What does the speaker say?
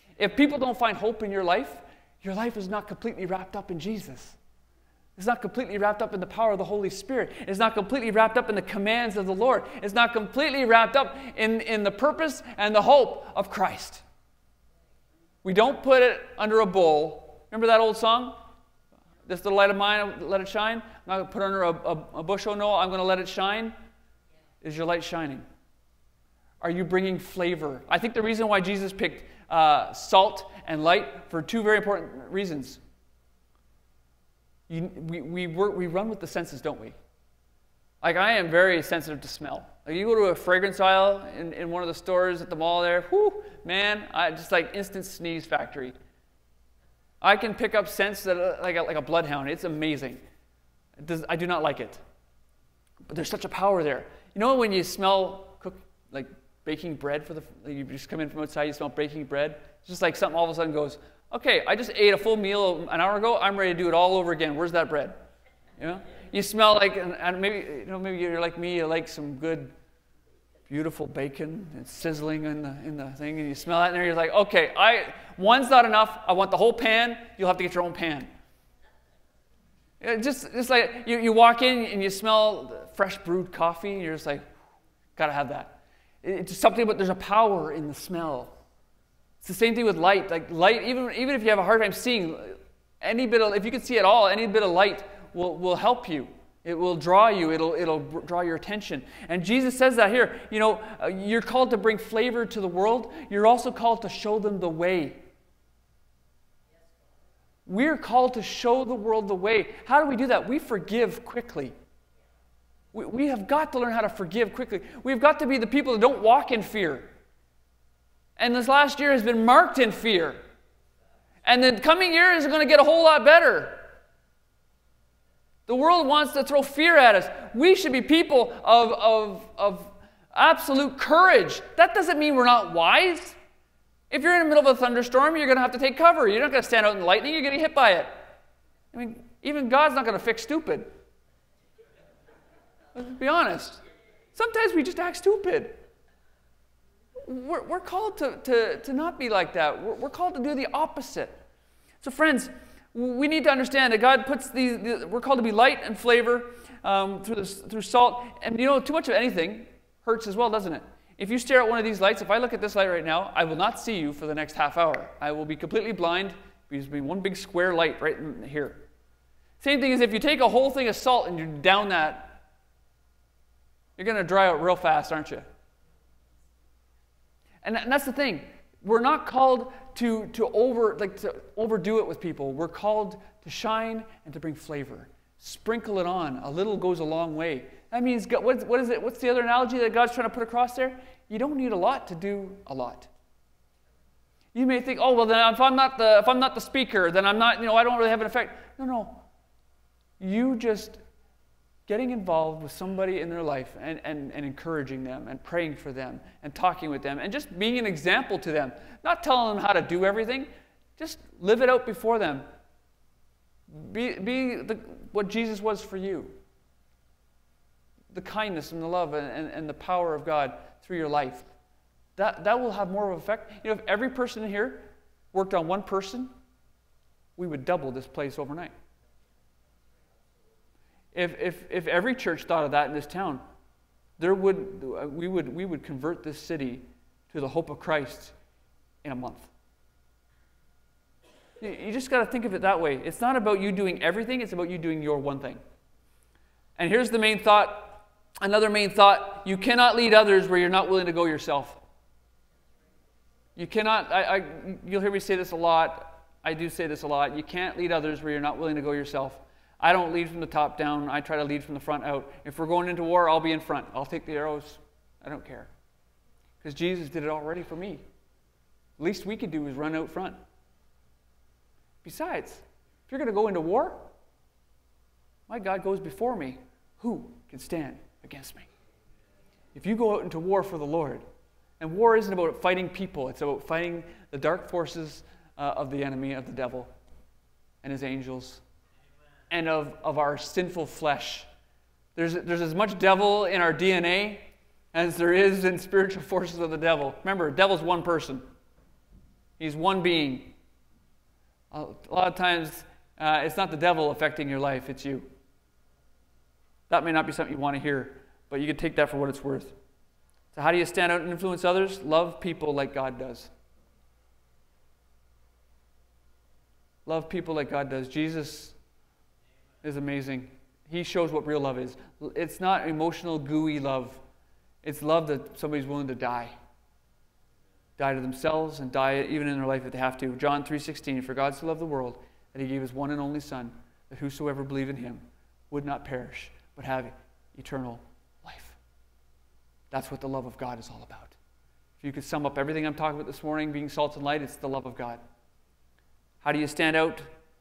If people don't find hope in your life, your life is not completely wrapped up in Jesus. It's not completely wrapped up in the power of the Holy Spirit. It's not completely wrapped up in the commands of the Lord. It's not completely wrapped up in, in the purpose and the hope of Christ. We don't put it under a bowl. Remember that old song? This the light of mine, let it shine. I'm not going to put it under a, a, a bushel. No, I'm going to let it shine. Is your light shining? Are you bringing flavor? I think the reason why Jesus picked uh, salt and light for two very important reasons. You, we, we, work, we run with the senses, don't we? Like, I am very sensitive to smell. Like, you go to a fragrance aisle in, in one of the stores at the mall there, whoo, man, I just like instant sneeze factory. I can pick up scents that are like a, like a bloodhound. It's amazing. It does, I do not like it. But there's such a power there. You know when you smell cook, like baking bread for the, you just come in from outside, you smell baking bread. It's just like something all of a sudden goes, okay, I just ate a full meal an hour ago, I'm ready to do it all over again. Where's that bread? You know? You smell like, and maybe, you know, maybe you're like me, you like some good, beautiful bacon. It's sizzling in the, in the thing, and you smell that and you're like, okay, I, one's not enough. I want the whole pan. You'll have to get your own pan. just, just like you, you walk in and you smell fresh brewed coffee, and you're just like, gotta have that. It's something but there's a power in the smell. It's the same thing with light. Like light, even, even if you have a hard time seeing, any bit of, if you can see at all, any bit of light will, will help you. It will draw you. It'll, it'll draw your attention. And Jesus says that here. You know, uh, you're called to bring flavor to the world. You're also called to show them the way. We're called to show the world the way. How do we do that? We forgive quickly. We, we have got to learn how to forgive quickly. We've got to be the people that don't walk in fear. And this last year has been marked in fear. And the coming year is going to get a whole lot better. The world wants to throw fear at us. We should be people of, of, of absolute courage. That doesn't mean we're not wise. If you're in the middle of a thunderstorm, you're going to have to take cover. You're not going to stand out in the lightning, you're going to get hit by it. I mean, even God's not going to fix stupid. Let's be honest. Sometimes we just act stupid. We're, we're called to, to, to not be like that. We're, we're called to do the opposite. So, friends, we need to understand that God puts these, we're called to be light and flavor um, through, through salt. And you know, too much of anything hurts as well, doesn't it? If you stare at one of these lights, if I look at this light right now, I will not see you for the next half hour. I will be completely blind because be one big square light right here. Same thing is if you take a whole thing of salt and you down that you're going to dry out real fast, aren't you? And, and that's the thing. We're not called to, to, over, like, to overdo it with people. We're called to shine and to bring flavor. Sprinkle it on. A little goes a long way. That means, what, what is it? What's the other analogy that God's trying to put across there? You don't need a lot to do a lot. You may think, oh, well, then if I'm not the, if I'm not the speaker, then I'm not, you know, I don't really have an effect. No, no. You just getting involved with somebody in their life and, and, and encouraging them and praying for them and talking with them and just being an example to them. Not telling them how to do everything, just live it out before them. Be, be the, what Jesus was for you the kindness and the love and, and, and the power of God through your life. That, that will have more of an effect. You know, if every person in here worked on one person, we would double this place overnight. If, if, if every church thought of that in this town, there would, we, would, we would convert this city to the hope of Christ in a month. You just got to think of it that way. It's not about you doing everything, it's about you doing your one thing. And here's the main thought another main thought you cannot lead others where you're not willing to go yourself. You cannot, I, I, you'll hear me say this a lot. I do say this a lot. You can't lead others where you're not willing to go yourself. I don't lead from the top down. I try to lead from the front out. If we're going into war, I'll be in front. I'll take the arrows. I don't care. Because Jesus did it already for me. The least we could do is run out front. Besides, if you're going to go into war, my God goes before me. Who can stand against me? If you go out into war for the Lord, and war isn't about fighting people, it's about fighting the dark forces uh, of the enemy, of the devil, and his angels, and of, of our sinful flesh. There's, there's as much devil in our DNA as there is in spiritual forces of the devil. Remember, devil's one person. He's one being. A lot of times, uh, it's not the devil affecting your life, it's you. That may not be something you want to hear, but you can take that for what it's worth. So, how do you stand out and influence others? Love people like God does. Love people like God does. Jesus is amazing. He shows what real love is. It's not emotional, gooey love. It's love that somebody's willing to die. Die to themselves and die even in their life if they have to. John 3:16, for God so loved the world that he gave his one and only son that whosoever believe in him would not perish but have eternal life. That's what the love of God is all about. If you could sum up everything I'm talking about this morning, being salt and light, it's the love of God. How do you stand out?